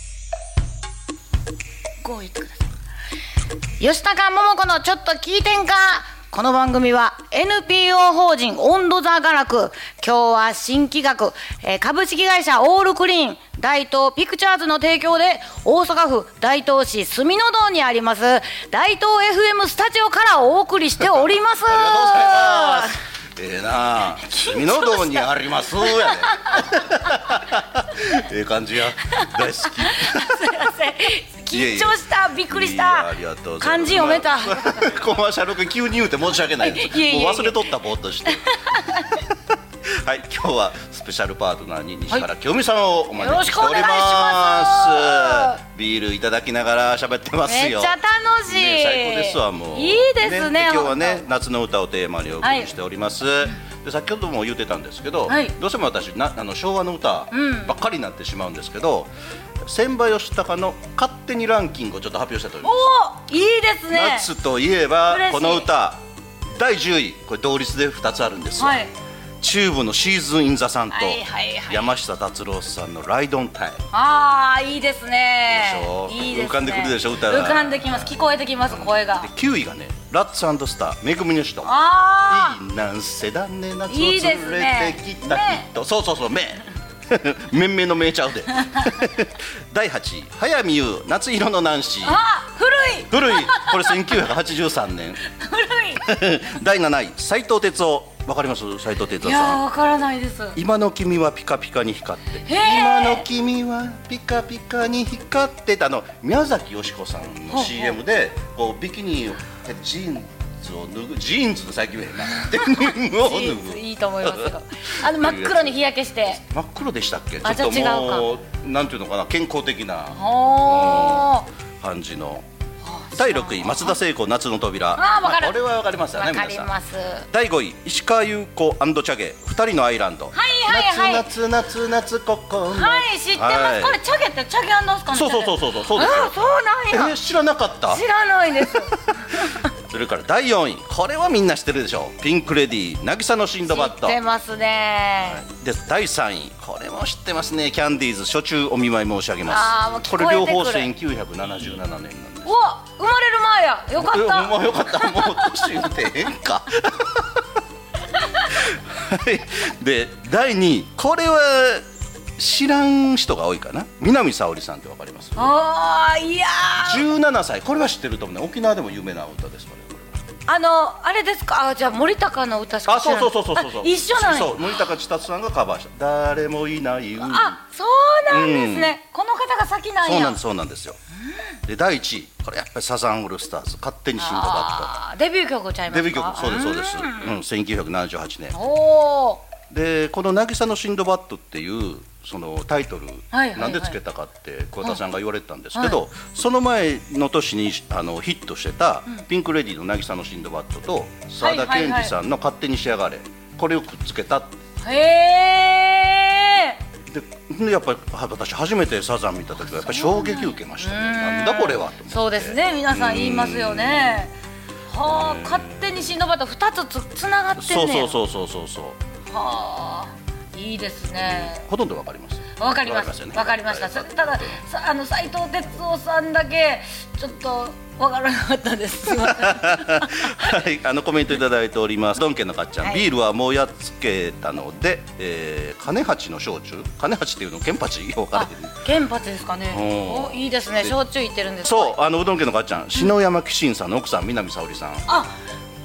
ご応援ください吉高桃子のちょっと聞いてんかこの番組は NPO 法人温度座画楽今日は新企画、えー株式会社オールクリーン大東ピクチャーズの提供で大阪府大東市住の堂にあります大東 FM スタジオからお送りしておりますありがとうございますえ えなあ君の堂にありますやでええ感じや大好きすいません緊張したびっくりしいやたありがとうござい漢ます字読めた コマーシャル君急に言うて申し訳ないですいえいえいえもう忘れとったぼーっとして はい今日はスペシャルパートナーに西原清美さんをお招きしておりよろしくお願いますしますビールいただきながら喋ってますめっちよゃ楽しい、ね最高ですわもういいですねで今日は本ね当夏の歌をテーマにお送りしております、で先ほども言ってたんですけど、はいどうしても私なあの昭和の歌うんばっかりになってしまうんですけど、千葉吉高の勝手にランキングをちょっと発表したいと思いますおいいですね夏といえば嬉しいこの歌第10位これ同率で2つあるんですよ、はいチューブのシーズン・イン・ザ・さんとはいはいはい山下達郎さんの「ライドンタイムああいいですねでしょいいですね浮かんでくるでしょ歌浮がかんできます聞こえてきます声が」 9位がね「ラッツスターめぐみの人」あいいなんせだね夏をいい連ですれねてきた人そうそうそうめ めんめんのめいちゃうで 第8位早見優夏色のナンシあーあ古い古いこれ1983年古 第7位斉藤哲夫わかります斉藤い哲い夫やさんーわからないですは今の君はピカピカに光ってへー今の君はピカピカに光ってたの宮崎美子さんの CM でこうビキニをジーンズを脱ぐジーンズの最近言えへんな デニムを脱ぐいいと思います よあの真っ黒に日焼けして真っ黒でしたっけあちょっとじゃあ違うかもうなんていうのかな健康的なおー感じの第6位松田聖子夏の扉あーわかるまこれはわかりますよねわか皆りさんます第5位石川優子チャゲ二人のアイランドはいはいはい夏夏夏夏ここのはい知ってます、はいこれチャゲってチャゲアンドスかねそうそうそううそうそうそうですよあーそうなんえやー知らなかった知らない ですそれから第4位これはみんな知ってるでしょピンク・レディー渚のシンドバッ知ドってますねで第3位これも知ってますねキャンディーズ初中お見舞い申し上げますあーもうこ聞こえれてくる両方1977年なんですお生まれる前やよかっえほんまたよかったもう年言うてへんかはいで第2位これは知らん人が多いかな南沙織さんってわかりますあーいやー17歳これは知ってると思うね沖縄でも有名な歌ですこれあのあれですかあじゃあ森高の歌しかあ、知らそなういそうそうそうそうそう。あ一緒なんやそう、森高千達さんがカバーした。誰もいない海。あそうなんですね、この方が先なんやそうなんです、そうなんですよ。で、第一位、これやっぱりサザンオールスターズ、勝手にシンドバあーデビュー曲ちゃいッまド。すかデビュー曲、そうです、そうです。うん、1978年。おおで、この渚のシンドバッドっていう。そのタイトル、はいはいなんでつけたかって桑田さんが言われてたんですけど、その前の年にあのヒットしてた、ピンク・レディーの「渚のシンドバッド」と澤田研二さんの「勝手に仕上がれ」これをくっつけたってへえででやっぱりは私初めてサザン見た時はやっぱり衝撃受けましたねなんだこれはと思ってそうですね皆さん言いますよねはあ勝手にシンドバッド二つつつながってんねそうそううそうそうそうそうはあいいですねほとんどわかりますわかりますよねわかりましたはいそれたださあの斉藤哲夫さんだけちょっとわからなかった ですすいませんはい、あのコメントいただいております。ドンケンのかっちゃん、はいビールはもうやっつけたので、えー、金八の焼酎、金八っていうのケンパチわからへんあ、原発ですかねお。ーお、いいですね。焼酎いってるんですか。そう、あのうどん家のかっちゃん、篠山紀信さんの奥さん、南沙織さん。あ、